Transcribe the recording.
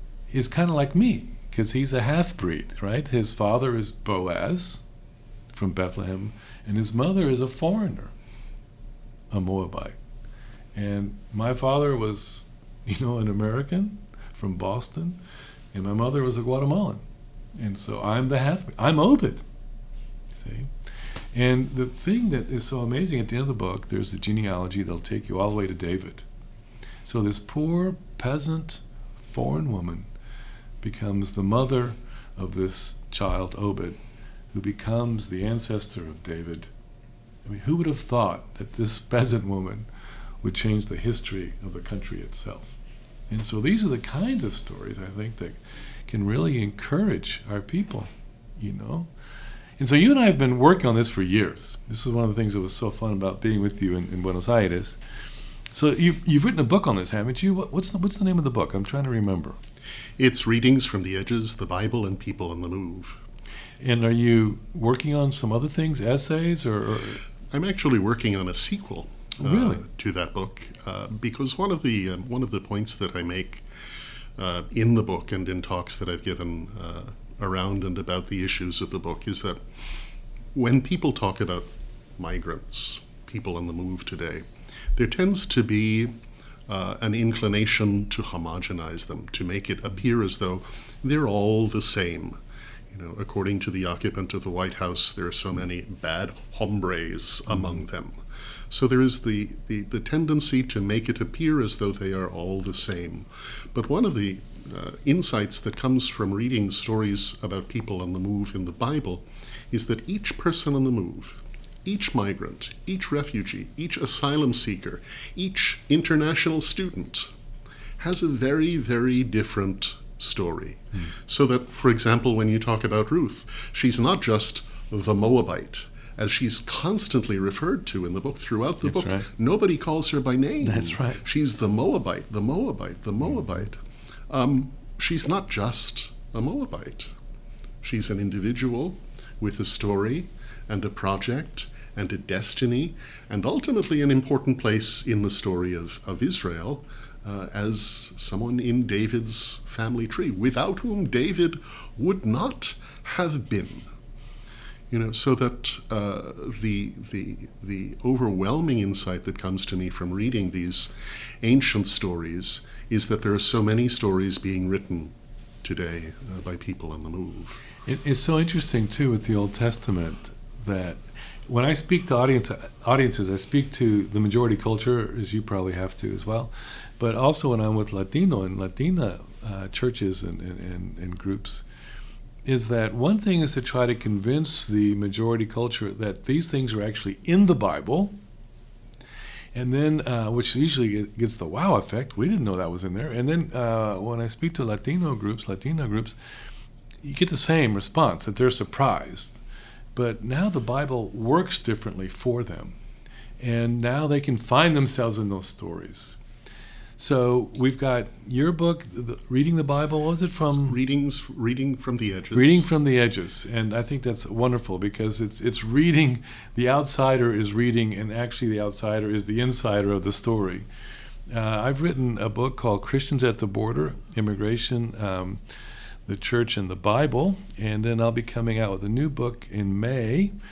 is kind of like me because he's a half breed, right? His father is Boaz from Bethlehem, and his mother is a foreigner, a Moabite. And my father was, you know, an American from Boston, and my mother was a Guatemalan. And so I'm the half, I'm Obed, see? And the thing that is so amazing at the end of the book, there's the genealogy that'll take you all the way to David. So this poor peasant foreign woman becomes the mother of this child, Obed, who becomes the ancestor of David. I mean, who would have thought that this peasant woman would change the history of the country itself? And so these are the kinds of stories I think that can really encourage our people, you know. And so you and I have been working on this for years. This is one of the things that was so fun about being with you in, in Buenos Aires. So you've, you've written a book on this, haven't you? What, what's the, what's the name of the book? I'm trying to remember. It's Readings from the Edges, the Bible, and People on the Move. And are you working on some other things, essays, or? or... I'm actually working on a sequel uh, really? to that book uh, because one of the um, one of the points that I make uh, in the book and in talks that I've given uh, around and about the issues of the book is that when people talk about migrants, people on the move today, there tends to be uh, an inclination to homogenize them, to make it appear as though they're all the same. You know, according to the occupant of the White House, there are so many bad hombres among them. So there is the, the, the tendency to make it appear as though they are all the same. But one of the uh, insights that comes from reading stories about people on the move in the Bible is that each person on the move, each migrant, each refugee, each asylum seeker, each international student has a very, very different story. Mm. So that, for example, when you talk about Ruth, she's not just the Moabite. As she's constantly referred to in the book, throughout the That's book, right. nobody calls her by name. That's right. She's the Moabite, the Moabite, the Moabite. Um, she's not just a Moabite. She's an individual with a story and a project and a destiny, and ultimately an important place in the story of, of Israel uh, as someone in David's family tree, without whom David would not have been. You know, so that uh, the, the, the overwhelming insight that comes to me from reading these ancient stories is that there are so many stories being written today uh, by people on the move. It, it's so interesting, too, with the Old Testament that when I speak to audience audiences, I speak to the majority culture, as you probably have to as well. but also when I'm with Latino and Latina uh, churches and, and, and, groups, is that one thing is to try to convince the majority culture that these things are actually in the Bible, and then uh, which usually gets the wow effect. We didn't know that was in there. And then uh, when I speak to Latino groups, Latina groups, you get the same response that they're surprised. But now the Bible works differently for them, and now they can find themselves in those stories. So we've got your book, the, reading the Bible. What was it from? Readings, reading from the edges. Reading from the edges, and I think that's wonderful because it's it's reading. The outsider is reading, and actually the outsider is the insider of the story. Uh, I've written a book called Christians at the Border: Immigration, um, the Church, and the Bible, and then I'll be coming out with a new book in May